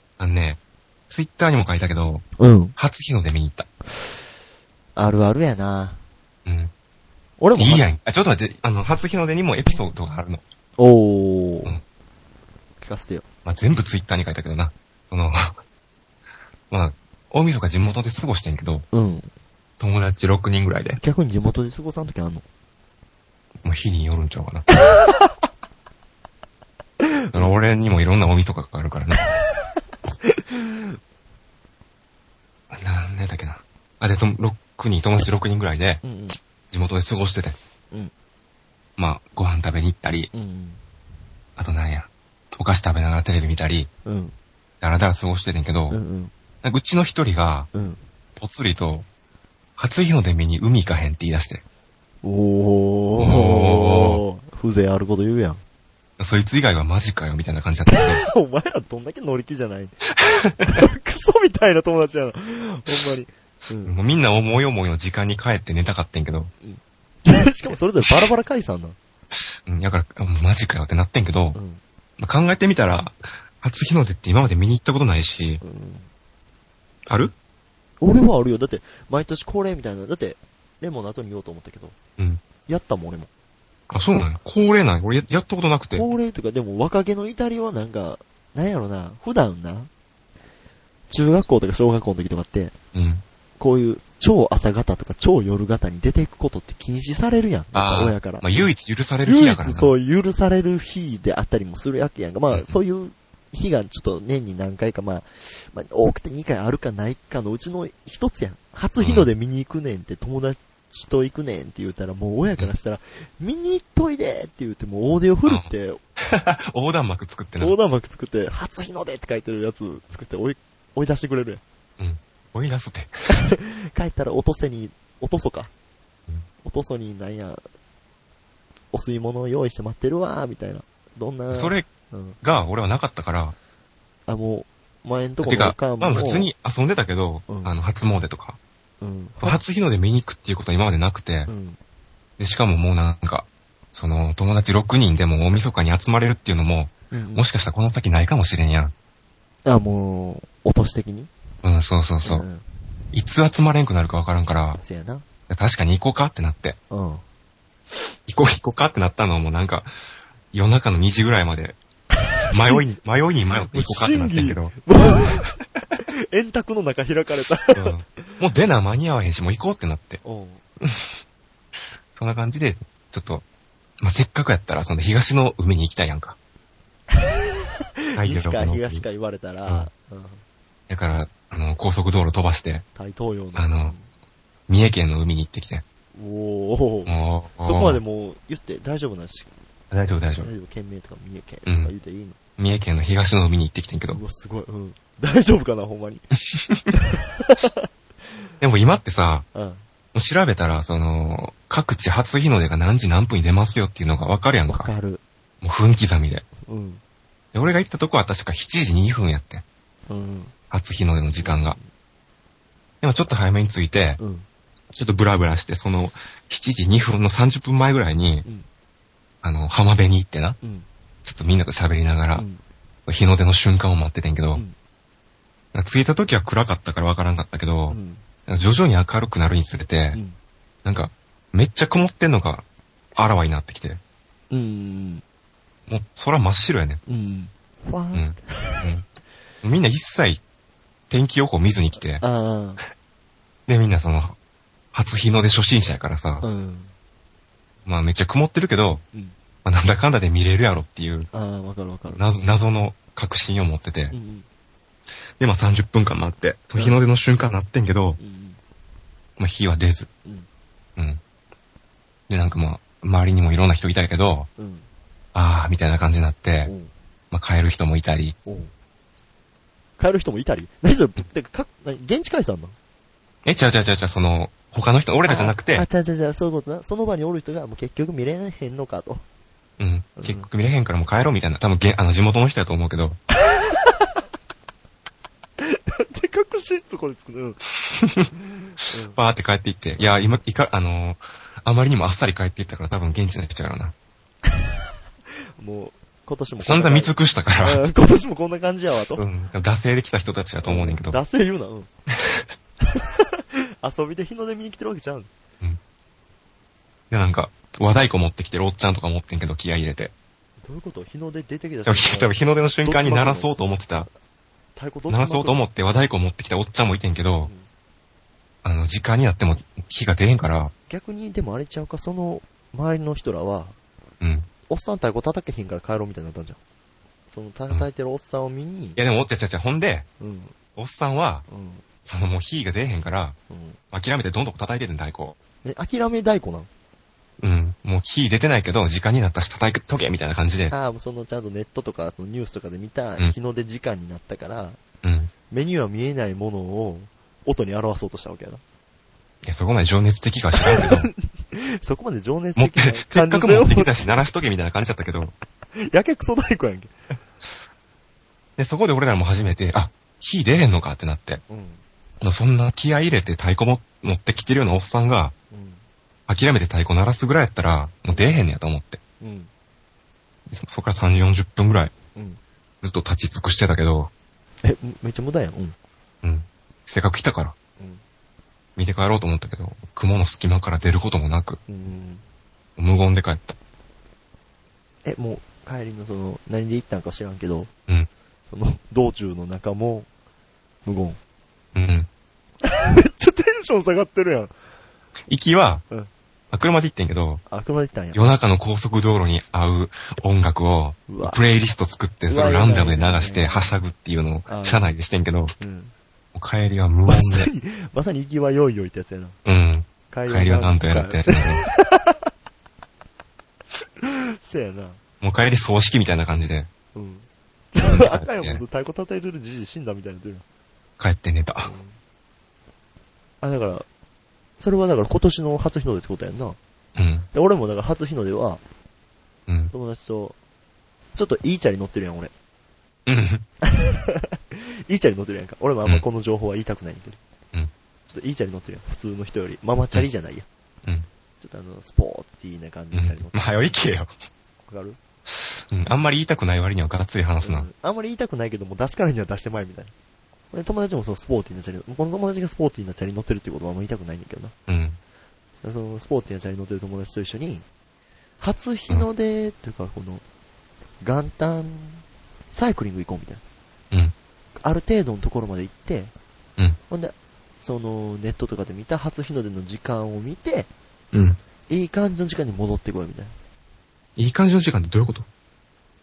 あのね、ツイッターにも書いたけど、うん。初日の出見に行った。あるあるやなうん。俺も。いいやん。あ、ちょっと待って、あの、初日の出にもエピソードがあるの。おうーん聞かせてよ。まあ、全部ツイッターに書いたけどな。その、 まあ、大晦日地元で過ごしてんけど、うん。友達6人ぐらいで、逆に地元で過ごさんときあんのもう日によるんちゃうかな。その俺にもいろんな大 晦日があるからな。なんでだっけな。あ、で、と6人、友達6人ぐらいで、うんうん。地元で過ごしてて。うんまあ、ご飯食べに行ったり、うん。あとなんや、お菓子食べながらテレビ見たり、うん。だらだら過ごしててんけど、うんうん。なんかうちの一人が、うん。ぽつりと、初日の出見に海行かへんって言い出して、おー。 風情あること言うやん。そいつ以外はマジかよ、みたいな感じだったんで、お前らどんだけ乗り気じゃない クソみたいな友達やな。ほんまに。うんもうみんな思い思いの時間に帰って寝たかってんけど、しかもそれぞれバラバラ解散なの。うん、だから、もうマジかよってなってんけど、ん。まあ考えてみたら、初日の出って今まで見に行ったことないし、うん。ある俺はあるよ。だって、毎年恒例みたいな。だって、レモンの後に言おうと思ったけど。うん。やったもん、俺も。あ、そうなの恒例なんや俺ややったことなくて。恒例というか、でも若気の至りはなんか、なんやろな、普段な、中学校とか小学校の時とかって、うん。こういう超朝方とか超夜方に出ていくことって禁止されるやん。やっぱー親から。まあ、唯一許される日唯やから一な。そう許される日であったりもするわけやんか。まうあ、んそういう日がちょっと年に何回か、まあ、まあ、多くて2回あるかないかのうちの一つやん。初日の出見に行くねんって友達と行くねんって言ったら、もう親からしたら、見に行っといでって言って、もう大手を振るって、横断幕作ってな。横断幕作って、初日の出って書いてるやつ作って追い、追い出してくれるやん。追い出すって。帰ったら落とせに、落とそかうん。落とそになんや、お吸い物を用意して待ってるわー、みたいな。どんな、それうん。が俺はなかったから、あ、もう、前んとこてのおかかん、も。まあ普通。に遊んでたけど、うんあの、初詣とか。うん。初日の出見に行くっていうことは今までなくてう、ん。で、しかももうなんか、その、友達6人でも大晦日に集まれるっていうのも、うん。もしかしたらこの先ないかもしれんやん。あ、もう、落とし的にうん、そうそうそう。ん。いつ集まれんくなるかわからんから、せやな。確かに行こうかってなって、うん。行こ う行こうかってなったのはもうなんか、夜中の2時ぐらいまで、迷いに、迷いに迷って行こうかってなってんけど、円卓の中開かれた。うん、もう出な間に合わへんし、もう行こうってなって、うん。そんな感じで、ちょっと、まあ、せっかくやったら、その東の海に行きたいやん か。は西か東か言われたら、うん。だから、あの、高速道路飛ばして、大東洋の。あの三重県の海に行ってきて。おー。もうそこまでもう、言って大丈夫なんし。大丈夫大大丈丈夫。夫、県名とか三重県とうんか言うていいの、三重県の東の海に行ってきてんけうど。わ、すごい。うん。大丈夫かな、ほんまに。でも今ってさ、うん。もう調べたら、その、各地初日の出が何時何分に出ますよっていうのがわかるやんわか。かる。もう分刻みで。うん。で俺が行ったとこは確か7時2分やってん。うん。初日の出の時間が。でもちょっと早めに着いて、うん。ちょっとブラブラして、その7時2分の30分前ぐらいに、うんあの、浜辺に行ってな、うん。ちょっとみんなと喋りながうら、ん。日の出の瞬間を待っててんけうど、ん。なんか着いた時は暗かったからわからんかったけうど、ん。なんか徐々に明るくなるにつれて、うん。なんか、めっちゃ曇ってんのが、あらわになってきて、うん。もう空真っ白やねん。うん。ファーうンん。うん。みんな一切天気予報見ずに来て、あでみんなその、初日の出初心者やからさ、あ、うん。まあめっちゃ曇ってるけど、うん。まあ、なんだかんだで見れるやろっていう、ああ、わかるわかる。謎、謎の確信を持っててう、んでまあ30分間待って、その日の出の瞬間なってんけど、うん。うんまあ日は出ず。うん。うん。でなんかまあ、周りにもいろんな人いたけど、うん。あー、みたいな感じになっうて、ん。まあ帰る人もいたり、うん。帰る人もいたり何それ、てか、か、何現地解散なのえ、ちゃうちゃうちゃうちゃう、その、他の人、俺らじゃなくあ、て、ちゃうちゃうちゃう、そういうことな。その場におる人が、もう結局見れへんの かと。うん、結局見れへんからもう帰ろうみたいな、多分げんあの地元の人やと思うけど、で、確信つこれ作る。うん。バーって帰っていって、いや、今、いか、あのーあまりにもあっさり帰っていったから多分現地の人やろうな。もう、今年もこ散んな々見尽くしたから、うん今年もこんな感じやわと。うん、惰性で来た人たちやと思うねんけど、惰性言うな、うん。 遊びで日の出見に来てるわけちゃうん。で、なんか、和太鼓持ってきてるおっちゃんとか持ってんけど気合い入れて。どういうこと日の出出てきた多分多分日の出の瞬間に鳴らそうと思ってた、太鼓どっ鳴らそうと思っって和太鼓持ってきたおっちゃんもいてんけど、うんあの、時間になっても火が出へんから、逆に、でもあれちゃうか、その、周りの人らは、うん。おっさん太鼓叩けへんから帰ろうみたいになったんじゃん。その、叩いてるおっさんを見にい、やでも、おっちゃちゃちゃ、ほんで、うん、おっさんは、うん、そのもう火が出えへんから、うん。諦めてどんどん叩いてるんだ、太鼓。え、諦め太鼓なのうん。もう火出てないけど、時間になったし叩くとけみたいな感じで。ああ、もうその、ちゃんとネットとか、そのニュースとかで見たうん日の出時間になったから、うん。目には見えないものを、音に表そうとしたわけ やな。いや、そこまで情熱的かは知らん けど、そこまで情熱持って、的せなっ感かじく持性をってきたし、鳴らしとけみたいな感じだったけど、 やけくそ太鼓やんけ。で、そこで俺らも初めて、あ、火出えへんのかってなって、うん。そんな気合い入れて太鼓も持ってきてるようなおっさんが、諦めて太鼓鳴らすぐらいやったら、もう出えへんねやと思って。うん。うん。そそこから3、40分ぐらい、うん。ずっと立ち尽くしてたけど、え、めっちゃ無駄やん。うん。うん。せっかく来たから、うん。見て帰ろうと思ったけど、雲の隙間から出ることもなく、うん。無言で帰った。え、もう、帰りのその、何で行ったんか知らんけど、うん。その、道中の中も、無言。うん。めっちゃテンション下がってるやん。行きは、うんあ車で行ってんけど、あ、車で行ったんや。夜中の高速道路に合う音楽を、うわプ。レイリスト作って、それをランダムで流しうて、わはしゃぐっていうのあーを、車内でしてんけど、もうん。う帰りは無ま音さで、に、 まさに行きはよいよいってやつやな。うん。帰帰りはなんとやらってやつやねせやな。もう帰り葬式みたいな感じで、うん。ん赤いもん、太鼓叩いてるじじ死んだみたいになってる帰って寝やんた。あ、だから、それはだから今年の初日の出ってことやんな。うん。で、俺もだから初日の出は、うん。友達と、ちょっといいチャリ乗ってるやん、俺。うん。いいチャリ乗ってるやんか。俺もあんまこの情報は言いたくないんだけど。うんちょっといいチャリ乗ってるやん、普通の人より。ママチャリじゃないや。うん。ちょっとあの、スポーティーな感じうのチャリ乗んっ。てまる。あ、早いけよ。わかるうん。あんまり言いたくない割にはがっつり話すうな。んあんまり言いたくないけども、出すからには出してまいみたいな。で友達もそのスポーティーなチャリ、この友達がスポーティーなチャリ乗ってるってことはあんま言いたくないんだけどな。うん。でそのスポーティーなチャリ乗ってる友達と一緒に、初日の出というか、この、元旦、サイクリング行こうみたいな。うん。ある程度のところまで行って、うんほんで、その、ネットとかで見た初日の出の時間を見て、うん。いい感じの時間に戻ってこいみたいな。いい感じの時間ってどういうこと